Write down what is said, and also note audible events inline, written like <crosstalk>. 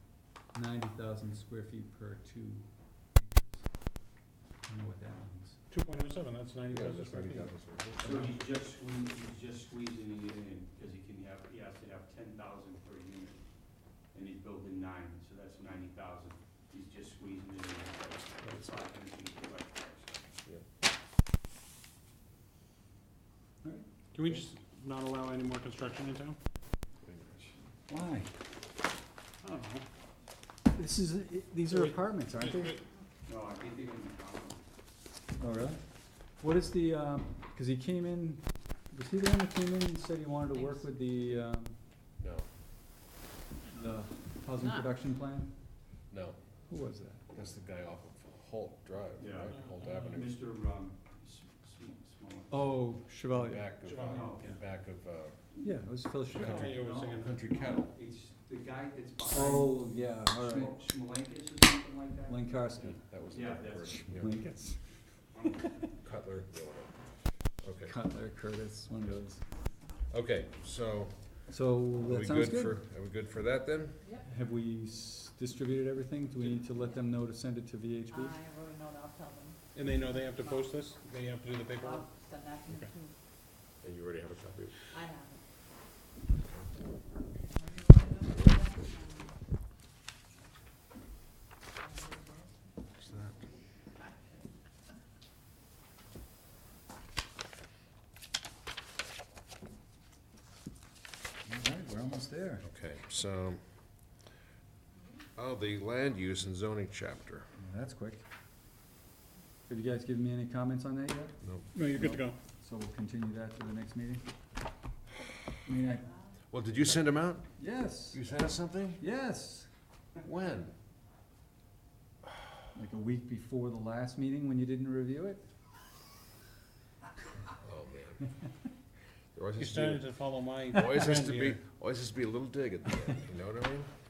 Ninety thousand square feet per two. I don't know what that means. two point oh seven, that's ninety Yeah, thousand that's square ninety feet. thousand square So feet. he's just squeezing, he's just squeezing it in, cause he can have, he has to have ten thousand per unit, and he's building nine, so that's ninety thousand. He's just squeezing it in, so it's not gonna be the right price. Can we just not allow any more construction in town? Why? I don't know. This is, these are apartments, No, I think they're gonna be common. Oh, really? What is the, um, cause he came in, was he the one that came in and said he wanted to work with the, um, No, the housing production plan? no, Who was that? that's the guy off of Holt Drive, Yeah. right, Holt Avenue. Mr. Um, S- S- Smollett. Oh, Chevalier. Back of, Chevalier, uh, in back of, uh, Yeah, it was Phil Chevalier. Okay, you were singing that. Country Kettle. It's the guy that's behind Oh, yeah, all right. Smo- Smolenkus or something like that. Lankarski. That was the Yeah, word, that's- yeah. Lincolns. Cutler. Okay, Cutler, Curtis, one of those. okay, so, So are we that sounds good for, good. are we good for that then? Have we s- distributed everything? Do we need to let them know to send it to I VHB? really don't know, I'll tell them, And they know they have to post this? They have to do the paperwork? I'll send that to Okay. them. And you already have a copy of I haven't. that. All right, we're almost there. Okay, so, oh, the land use and zoning chapter. That's quick. Have you guys given me any comments on that yet? No, you're good to go. So we'll continue that to the next meeting? I mean, I, Well, did you send them out? yes, You sent us something? yes, When? like a week before the last meeting when you didn't review it? Oh, man. There always You has to started be, to follow my <laughs> always has trend to be, here. always has to be a little dig at the end, you know what I mean?